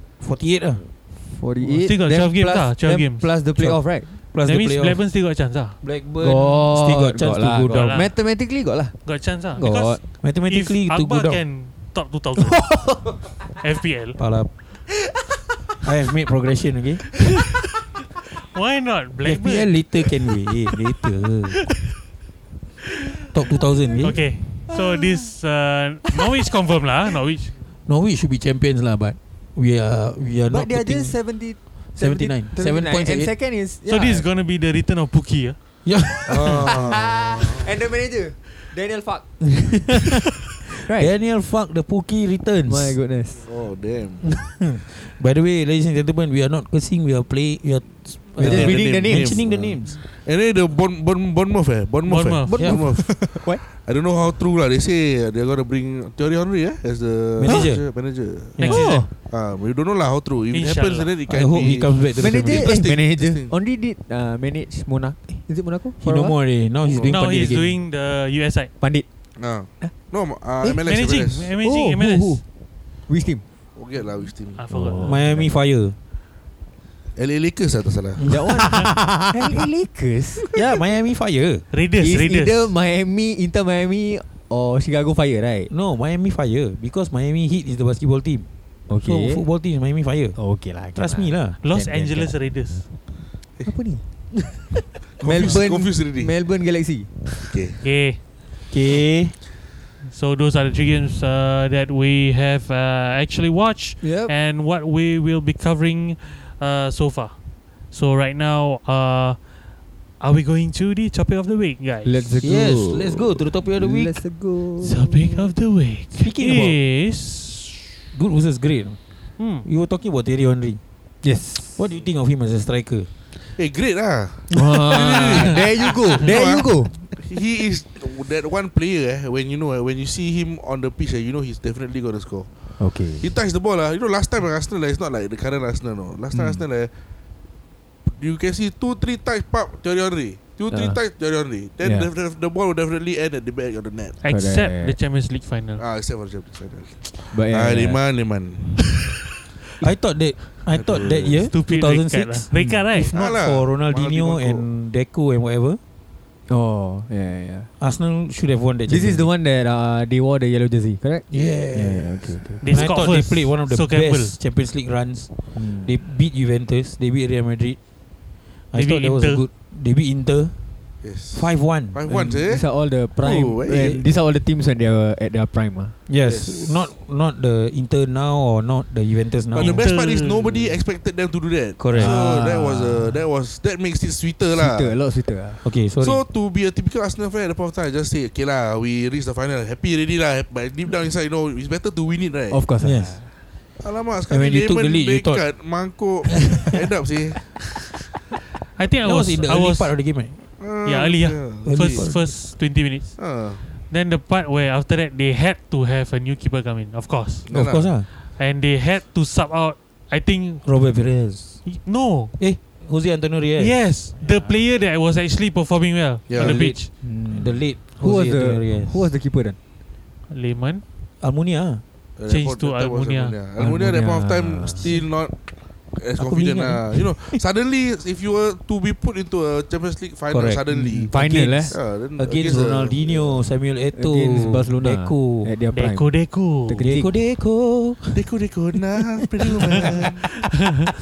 48 ah Forty-eight. Still got then 12 games plus- lah, 12 then games. Plus the playoff right. Plus that the means playoff Blackburn still got chance ah. Blackburn Still got chance to lah, go got down lah. Mathematically got lah. Got chance ah. Got. Because Mathematically if to go Akbar down can top 2000 FPL, Palap I have made progression okay why not FPL Blackburn? later can we eh, Later Top 2000 okay? Okay. Ah. So this uh, Norwich confirm lah, ah, Norwich. Norwich should be champions lah But We are We are not But they are putting just 70 79. Seven points and ahead. second is So this is gonna be the return of Pookie. ah. Ah. and the manager Daniel Fuck right Daniel Fuck the Pookie returns my goodness Oh, damn. By the way Ladies and gentlemen We are not cursing We are play We are uh, We're just Yeah, reading the names. Mentioning the Yeah. names And then the Eh, Bon Bon Bournemouth eh, Bournemouth, Bournemouth, eh? yeah. Bournemouth. What? I don't know how true lah. They say they're gonna bring Thierry Henry eh as the Manager. Manager. Next Yeah. season. Ah, we don't know lah how true. If it Inshallah. happens, then I it can hope he be. comes back to the manager family eh, Interesting, manager interesting. only did uh, manage Monaco is it Monaco He For a no while? more already. Now he's doing Oh. Now Pandit he's again. doing the US side. Pandit Ah. No, uh, Eh, MLS. Managing, MLS. managing Oh, who, MLS. who? which team Forget lah which team. I forgot. Miami Fire LA Lakers lah tak salah. that one LA Lakers Yeah Miami Fire Raiders, is Raiders. either Miami Inter Miami or Chicago Fire right No Miami Fire Because Miami Heat is the basketball team okay So football team is Miami Fire oh, okay lah okay Trust me lah Los Can, can, Angeles Raiders. apa ni Confused- Melbourne- Confused already. Melbourne Galaxy Okay. Okay. Okay So those are the three games uh, that we have uh, actually watched yep and what we will be covering uh, so far. So right now, uh, are we going to the topic of the week, guys? let's go Yes Let's go to the topic of the week let's go topic of the week Speaking about- is Good versus great hmm, You were talking about Thierry Henry yes What do you think of him as a striker? Eh, great lah. Ah, there you go. There you go. He is that one player eh, when you know eh, when you see him on the pitch eh, you know he's definitely gonna score. Okay. He touched the ball lah. You know last time Arsenal like, it's not like the current Arsenal no. Last time Hmm. Arsenal like, you can see two three touch pop Thierry Henry. Two three Ah. touch Thierry Henry. Then Yeah. the, the, the ball will definitely end at the back of the net. except Correct. the Champions League final. Ah, except for the Champions final. But yeah, ah, yeah. Liman Liman. I thought that I thought that year Stupid lah. 2006 Reka, right? Not Alah, for Ronaldinho Ronaldinho and Deco and whatever Oh, yeah, yeah, yeah. Arsenal should have won that. This is the one that uh, they wore the yellow jersey, correct? Yeah. Yeah, yeah okay, okay. They And I scored thought first. they played one of the so best Campbell. Champions League runs. Hmm. They beat Juventus. They beat Real Madrid. I They thought beat that was a Inter. good. They beat Inter Yes. five one. Five And one, eh? These are all the prime. Oh, eh. and these are all the teams when they were at their prime. Ah. Yes, Yes. not not the Inter now or not the Juventus now. But the best part is Inter. nobody expected them to do that. Correct. So Hmm. that Ah. was a that was that makes it sweeter, Sweeter, a lah. lot sweeter. Ah. Okay, sorry. So to be a typical Arsenal fan at the point of time, I just say, okay lah, we reach the final, happy already lah. But deep down inside, you know, it's better to win it, right? Of course. Yes. Ah. Alamak, And sekali when they took the lead, you thought- dekat mangkuk, end up sih. I think I that was, was, in the I early was part of the game, right? Yeah, early, yeah. Early first part. first 20 minutes. Ah, Then the part where after that they had to have a new keeper come in, of course. of no lah. course, ah. And they had to sub out I think Robert Perez, no. Jose Antonio Reyes. Yes, the player that was actually performing well Yeah. on the Elite. pitch. Hmm. the late who was Jose the Antonio Reyes. who was the keeper then? Lehman. Almunia? At that Change point- to that was Almunia. Almunia. Almunia at that point of time Almunia. still not as Aku confident beringat. lah. You know, suddenly if you were to be put into a Champions League final Correct. suddenly. Final eh. Ah, then Against the- Ronaldinho, Samuel Eto'o, Against Barcelona. Deco. At their prime. Deco Deco. Terkejut. Deco, Deco. Deku deku nah, pretty woman.